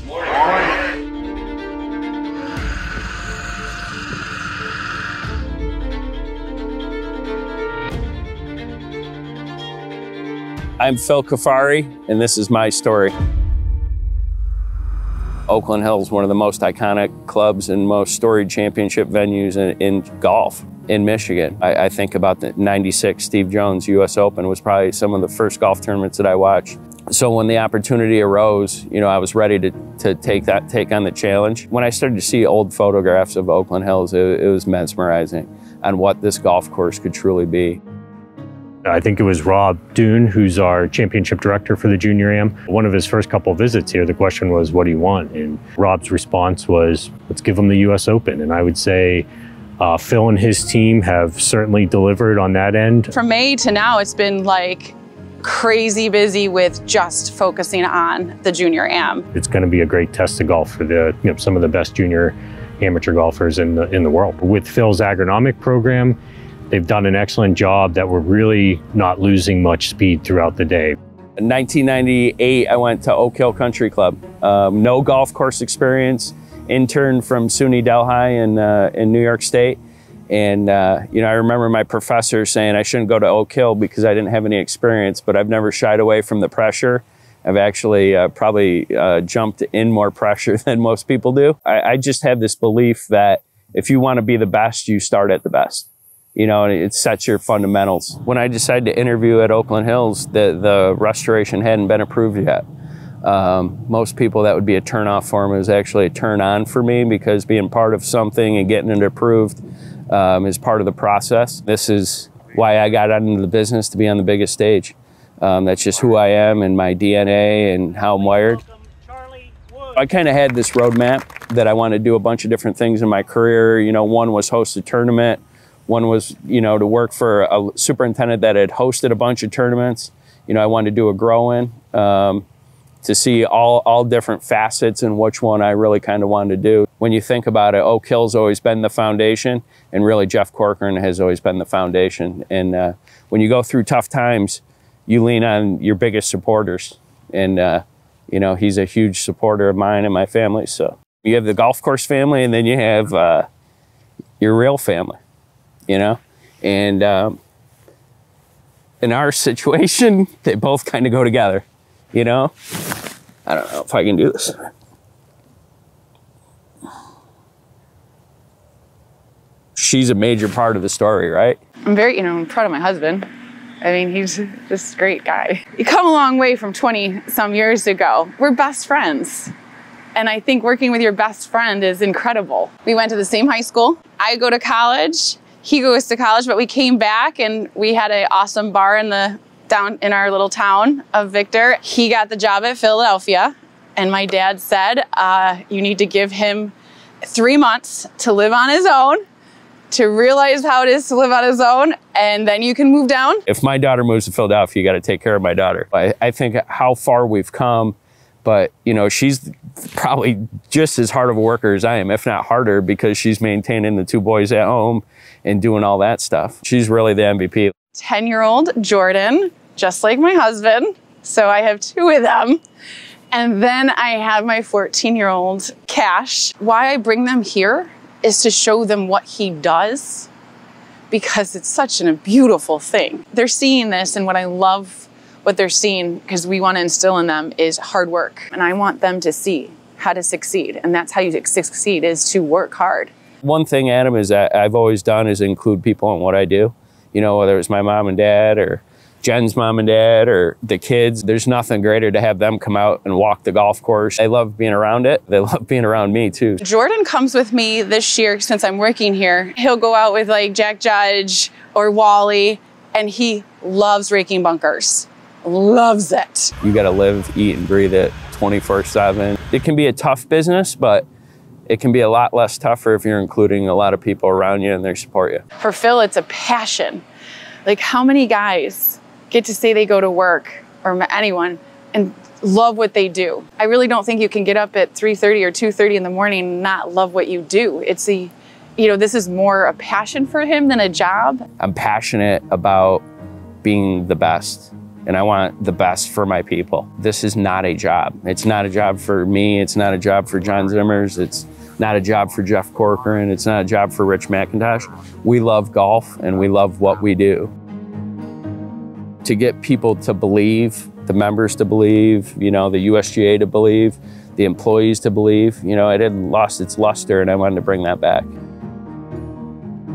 I'm Phil Cuffare, and this is my story. Oakland Hills, one of the most iconic clubs and most storied championship venues in, in golf in Michigan. I, I, think about the 96 Steve Jones US Open was probably some of the first golf tournaments that I watched. So when the opportunity arose, you know, I was ready to, to take that, take on the challenge. When I started to see old photographs of Oakland Hills, it, it was mesmerizing on what this golf course could truly be. I think it was Rob Doon, who's our championship director for the Junior Am. One of his first couple visits here, the question was, what do you want? And Rob's response was, let's give him the US Open. And I would say uh, Phil and his team have certainly delivered on that end. From May to now, it's been like crazy busy with just focusing on the Junior Am. It's going to be a great test of golf for the you know, some of the best junior amateur golfers in the, in the world. With Phil's agronomic program, They've done an excellent job that we're really not losing much speed throughout the day. In 1998, I went to Oak Hill Country Club. Um, no golf course experience, intern from SUNY Delhi in, uh, in New York State. And, uh, you know, I remember my professor saying I shouldn't go to Oak Hill because I didn't have any experience, but I've never shied away from the pressure. I've actually uh, probably uh, jumped in more pressure than most people do. I, I just have this belief that if you want to be the best, you start at the best you know, it sets your fundamentals. When I decided to interview at Oakland Hills, the, the restoration hadn't been approved yet. Um, most people that would be a turn off for them was actually a turn on for me because being part of something and getting it approved um, is part of the process. This is why I got out into the business to be on the biggest stage. Um, that's just who I am and my DNA and how I'm wired. I kind of had this roadmap that I wanted to do a bunch of different things in my career. You know, one was host a tournament. One was, you know, to work for a superintendent that had hosted a bunch of tournaments. You know, I wanted to do a grow in um, to see all, all different facets and which one I really kind of wanted to do. When you think about it, Oak Hill's always been the foundation, and really Jeff Corcoran has always been the foundation. And uh, when you go through tough times, you lean on your biggest supporters. And, uh, you know, he's a huge supporter of mine and my family. So you have the golf course family, and then you have uh, your real family you know? And um, in our situation, they both kind of go together, you know? I don't know if I can do this. She's a major part of the story, right? I'm very, you know, I'm proud of my husband. I mean, he's this great guy. You come a long way from 20 some years ago. We're best friends. And I think working with your best friend is incredible. We went to the same high school. I go to college he goes to college, but we came back and we had an awesome bar in the down in our little town of Victor. He got the job at Philadelphia, and my dad said, uh, "You need to give him three months to live on his own." To realize how it is to live on his own, and then you can move down. If my daughter moves to Philadelphia, you got to take care of my daughter. I, I think how far we've come but you know she's probably just as hard of a worker as I am, if not harder, because she's maintaining the two boys at home and doing all that stuff. She's really the MVP. 10 year old Jordan, just like my husband. So I have two of them. And then I have my 14 year old Cash. Why I bring them here is to show them what he does because it's such a beautiful thing. They're seeing this, and what I love what they're seeing because we want to instill in them is hard work. And I want them to see how to succeed. And that's how you succeed is to work hard. One thing, Adam, is that I've always done is include people in what I do. You know, whether it's my mom and dad or Jen's mom and dad or the kids, there's nothing greater to have them come out and walk the golf course. They love being around it. They love being around me too. Jordan comes with me this year since I'm working here. He'll go out with like Jack Judge or Wally and he loves raking bunkers. Loves it. You got to live, eat, and breathe it 24 7. It can be a tough business, but it can be a lot less tougher if you're including a lot of people around you and they support you. For Phil, it's a passion. Like, how many guys get to say they go to work or anyone and love what they do? I really don't think you can get up at 3:30 or 2:30 in the morning and not love what you do. It's the you know, this is more a passion for him than a job. I'm passionate about being the best and I want the best for my people. This is not a job. It's not a job for me. It's not a job for John Zimmers. It's not a job for Jeff Corcoran. It's not a job for Rich McIntosh. We love golf and we love what we do. to get people to believe, the members to believe, you know, the USGA to believe, the employees to believe, you know, it had lost its luster and I wanted to bring that back.